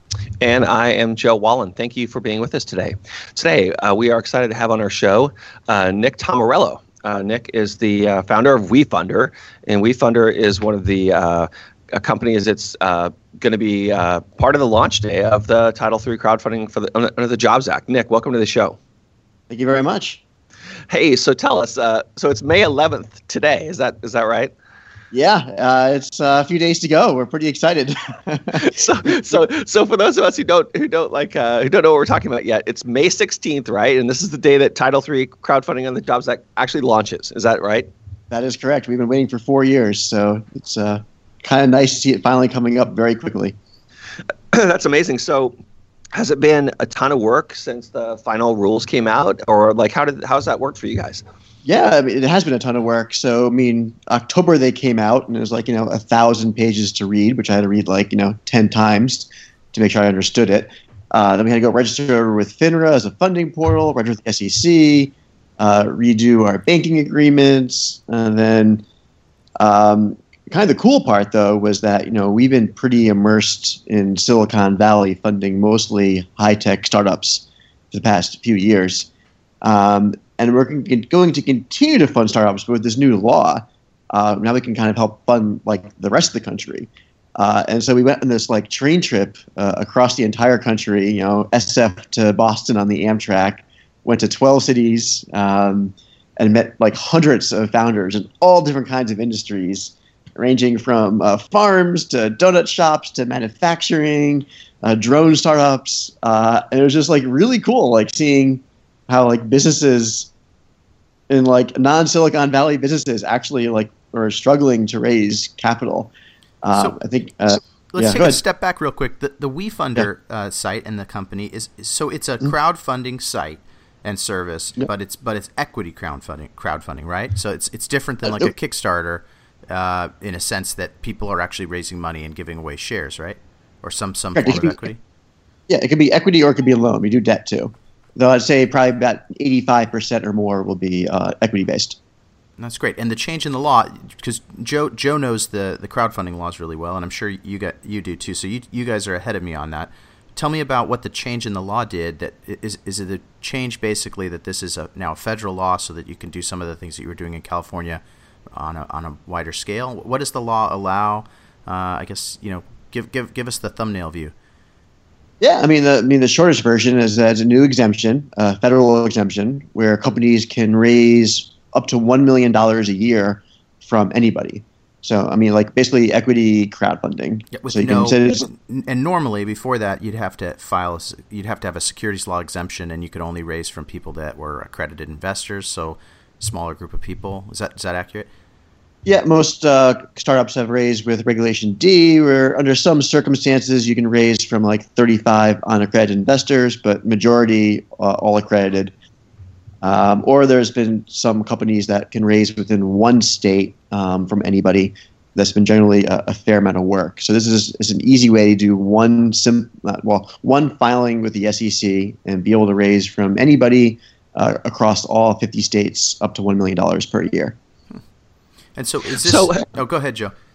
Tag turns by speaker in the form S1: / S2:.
S1: And I am Joe Wallen. Thank you for being with us today. Today, uh, we are excited to have on our show uh, Nick Tommarello. Uh, Nick is the uh, founder of WeFunder, and WeFunder is one of the uh, companies that's uh, going to be part of the launch day of the Title III crowdfunding for the, under the Jobs Act. Nick, welcome to the show.
S2: Thank you very much.
S1: Hey, so tell us. so it's May 11th today. Is that is that right?
S2: Yeah, uh, it's uh, a few days to go. We're pretty excited.
S1: so, so, so for those of us who don't who don't like uh, who don't know what we're talking about yet, it's May 16th, right? And this is the day that Title III crowdfunding on the Jobs Act actually launches. Is that right?
S2: That is correct. We've been waiting for four years, so it's uh, kind of nice to see it finally coming up very quickly.
S1: That's amazing. So, has it been a ton of work since the final rules came out, or like how did how's that work for you guys?
S2: Yeah, I mean, it has been a ton of work. So, I mean, October they came out, and it was like you know a thousand pages to read, which I had to read like you know ten times to make sure I understood it. Uh, then we had to go register with FINRA as a funding portal, register with the SEC, uh, redo our banking agreements, and then um, kind of the cool part though was that you know we've been pretty immersed in Silicon Valley, funding mostly high tech startups for the past few years. Um, and we're going to continue to fund startups, but with this new law, uh, now we can kind of help fund like the rest of the country. Uh, and so we went on this like train trip uh, across the entire country, you know, SF to Boston on the Amtrak, went to 12 cities, um, and met like hundreds of founders in all different kinds of industries, ranging from uh, farms to donut shops to manufacturing, uh, drone startups. Uh, and it was just like really cool, like seeing how like businesses in like non Silicon Valley businesses actually like are struggling to raise capital. Uh, so, I think. Uh, so
S3: let's yeah, take a step back real quick. The, the WeFunder yeah. uh, site and the company is so it's a mm-hmm. crowdfunding site and service, yep. but it's but it's equity crowdfunding crowdfunding, right? So it's it's different than uh, like a Kickstarter uh, in a sense that people are actually raising money and giving away shares, right? Or some some form of equity.
S2: Yeah, it could be equity or it could be a loan. We do debt too though I'd say probably about 85% or more will be uh, equity based.
S3: That's great. And the change in the law, because Joe Joe knows the, the crowdfunding laws really well, and I'm sure you got you do too. So you you guys are ahead of me on that. Tell me about what the change in the law did. That is is it a change basically that this is a, now a federal law, so that you can do some of the things that you were doing in California on a on a wider scale. What does the law allow? Uh, I guess you know give give give us the thumbnail view.
S2: Yeah, I mean, the, I mean, the shortest version is that it's a new exemption, a federal exemption, where companies can raise up to one million dollars a year from anybody. So, I mean, like basically equity crowdfunding.
S3: Yeah,
S2: so
S3: no, and normally before that, you'd have to file, you'd have to have a securities law exemption, and you could only raise from people that were accredited investors. So, a smaller group of people. Is that is that accurate?
S2: Yeah, most uh, startups have raised with Regulation D, where under some circumstances you can raise from like 35 unaccredited investors, but majority uh, all accredited. Um, or there's been some companies that can raise within one state um, from anybody. That's been generally a, a, fair amount of work. So this is, is an easy way to do one sim, uh, well one filing with the SEC and be able to raise from anybody uh, across all 50 states up to one million dollars per year.
S3: And so is this? So, oh, go ahead, Joe.